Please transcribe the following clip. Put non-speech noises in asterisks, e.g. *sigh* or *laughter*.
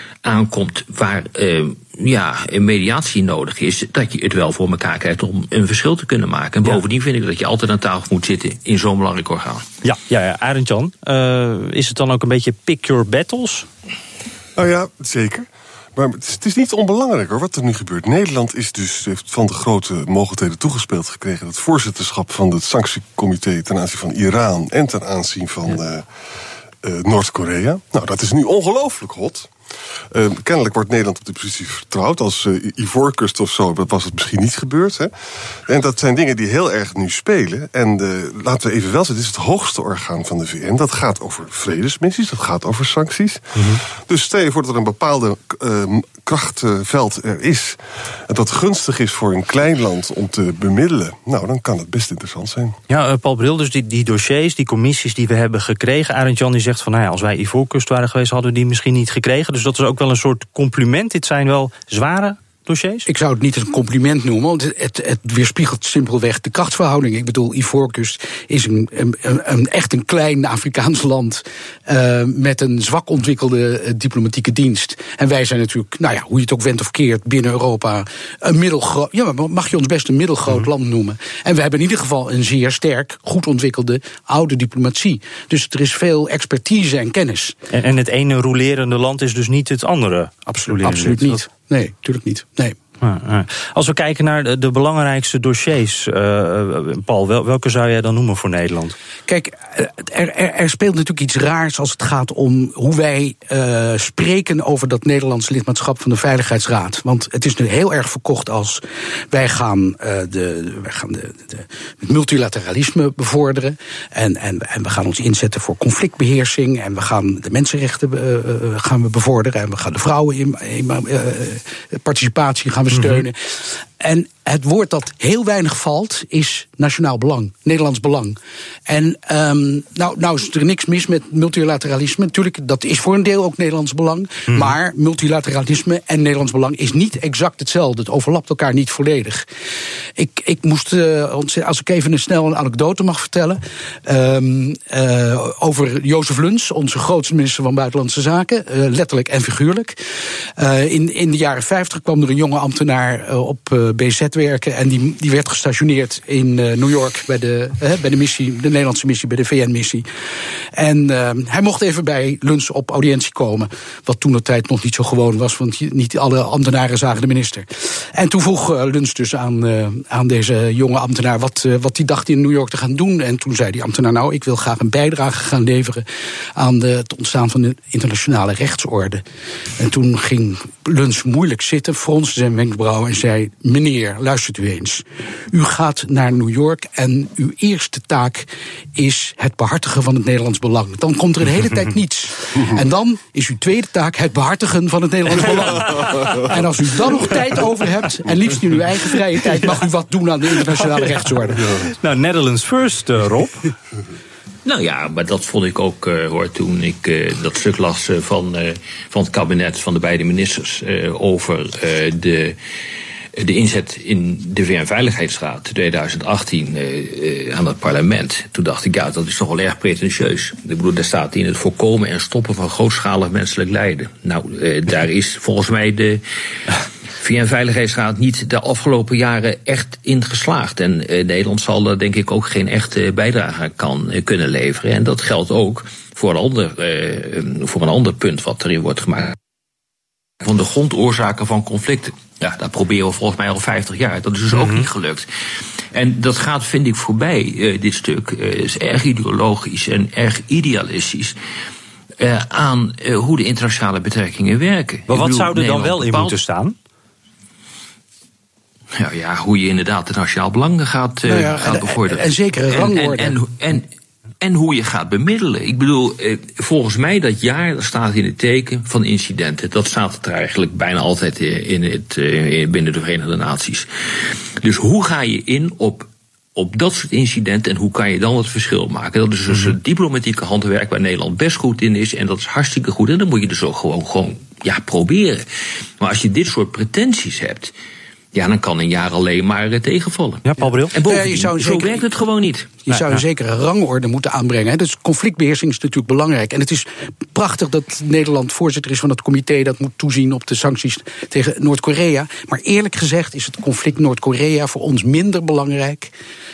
aankomt waar uh, ja, een mediatie nodig is, dat je het wel voor elkaar krijgt om een verschil te kunnen maken. En bovendien vind ik dat je altijd aan tafel moet zitten in zo'n belangrijk orgaan. Ja, ja, ja. Arend Jan, uh, is het dan ook een beetje pick your battles? Nou ja, zeker. Maar het is, niet onbelangrijk hoor, wat er nu gebeurt. Nederland is dus, heeft van de grote mogelijkheden toegespeeld gekregen... het voorzitterschap van het sanctiecomité ten aanzien van Iran... en ten aanzien van ja. uh, uh, Noord-Korea. Nou, dat is nu ongelooflijk hot. Uh, kennelijk wordt Nederland op die positie vertrouwd. Als uh, Ivoorkust of zo was het misschien niet gebeurd. Hè? En dat zijn dingen die heel erg nu spelen. En uh, laten we even wel zeggen, het is het hoogste orgaan van de VN. Dat gaat over vredesmissies, dat gaat over sancties. Mm -hmm. Dus stel je voor dat er een bepaalde krachtveld er is... en dat gunstig is voor een klein land om te bemiddelen... nou, dan kan het best interessant zijn. Ja, Paul Bril, dus die, die dossiers, die commissies die we hebben gekregen... Arend Jan die zegt van, nou ja, als wij Ivoorkust waren geweest... hadden we die misschien niet gekregen. Dus dat is ook wel een soort compliment. Dit zijn wel zware dossiers? Ik zou het niet een compliment noemen, want het, het weerspiegelt simpelweg de krachtsverhouding. Ik bedoel, Ivoorkust is een, een, een, echt een klein Afrikaans land uh, met een zwak ontwikkelde uh, diplomatieke dienst. En wij zijn natuurlijk, nou ja, hoe je het ook went of keert, binnen Europa een middelgroot, ja, mag je ons best een middelgroot mm. land noemen. En we hebben in ieder geval een zeer sterk, goed ontwikkelde oude diplomatie. Dus er is veel expertise en kennis. En, en het ene rolerende land is dus niet het andere? Absoluut, absoluut niet. Nee, natuurlijk niet. Nee. Als we kijken naar de, belangrijkste dossiers, uh, Paul, wel, welke zou jij dan noemen voor Nederland? Kijk, er, er, er, speelt natuurlijk iets raars als het gaat om hoe wij spreken over dat Nederlands lidmaatschap van de Veiligheidsraad. Want het is nu heel erg verkocht als wij gaan, de, wij gaan de, de, het multilateralisme bevorderen. En, en, en we gaan ons inzetten voor conflictbeheersing. En we gaan de mensenrechten gaan we bevorderen. En we gaan de vrouwen in, in participatie gaan we steunen. En het woord dat heel weinig valt is nationaal belang, Nederlands belang. En um, nou, nou is er niks mis met multilateralisme. Natuurlijk, dat is voor een deel ook Nederlands belang. Mm. Maar multilateralisme en Nederlands belang is niet exact hetzelfde. Het overlapt elkaar niet volledig. Ik, ik moest, uh, als ik even een snel een anekdote mag vertellen. Um, uh, over Jozef Luns, onze grootste minister van Buitenlandse Zaken. Uh, letterlijk en figuurlijk. in, in de jaren 50 kwam er een jonge ambtenaar op BZ werken. En die, die werd gestationeerd in uh, New York bij de, uh, bij de missie, de Nederlandse missie, bij de VN-missie. En uh, hij mocht even bij lunch op audiëntie komen. Wat toen de tijd nog niet zo gewoon was, want niet alle ambtenaren zagen de minister. En toen vroeg Luns dus aan, aan deze jonge ambtenaar wat, wat hij dacht in New York te gaan doen. En toen zei die ambtenaar, nou, ik wil graag een bijdrage gaan leveren aan de, het ontstaan van de internationale rechtsorde. En toen ging Luns moeilijk zitten, fronste zijn wenkbrauwen en zei: Meneer, luistert u eens. U gaat naar New York en uw eerste taak is het behartigen van het Nederlands belang. Dan komt er een hele tijd *laughs* niets. En dan is uw tweede taak het behartigen van het Nederlands belang. *laughs* En als u dan nog tijd over hebt, en liefst in uw eigen vrije tijd, mag u wat doen aan de internationale rechtsorde. Nou, Netherlands first, uh, Rob. *laughs* Nou ja, maar dat vond ik ook uh, hoor toen ik uh, dat stuk las uh, van, van het kabinet van de beide ministers over de de inzet in de VN-veiligheidsraad 2018 uh, aan het parlement. Toen dacht ik, ja, dat is toch wel erg pretentieus. Ik bedoel, daar staat in het voorkomen en stoppen van grootschalig menselijk lijden. Nou, uh, daar is volgens mij de VN-veiligheidsraad niet de afgelopen jaren echt in geslaagd. En uh, Nederland zal daar denk ik ook geen echte bijdrage kan kunnen leveren. En dat geldt ook voor een ander, voor een ander punt wat erin wordt gemaakt. Van de grondoorzaken van conflicten. Ja, dat proberen we volgens mij al 50 jaar. Dat is dus mm -hmm. ook niet gelukt. En dat gaat, vind ik, voorbij, uh, dit stuk. Uh, is erg ideologisch en erg idealistisch. Uh, aan hoe de internationale betrekkingen werken. Maar wat zou er dan wel in moeten staan? Ja, ja, hoe je inderdaad het nationaal belang gaat, nou ja, gaat bevorderen. En, en zeker rangorde. En, en, en, hoe je gaat bemiddelen. Ik bedoel, volgens mij dat jaar dat staat in het teken van incidenten. Dat staat er eigenlijk bijna altijd in het, binnen de Verenigde Naties. Dus hoe ga je in op, op dat soort incidenten en hoe kan je dan het verschil maken? Dat is dus het diplomatieke handwerk waar Nederland best goed in is. En dat is hartstikke goed. En dan moet je dus ook gewoon, gewoon ja, proberen. Maar als je dit soort pretenties hebt ja, dan kan een jaar alleen maar uh, tegenvallen. Ja, Paul Bril. En bovendien, ja, zo zeker, werkt het gewoon niet. Je zou een zekere rangorde moeten aanbrengen. Dus conflictbeheersing is natuurlijk belangrijk. En het is prachtig dat Nederland voorzitter is van het comité dat moet toezien op de sancties tegen Noord-Korea. Maar eerlijk gezegd is het conflict Noord-Korea voor ons minder belangrijk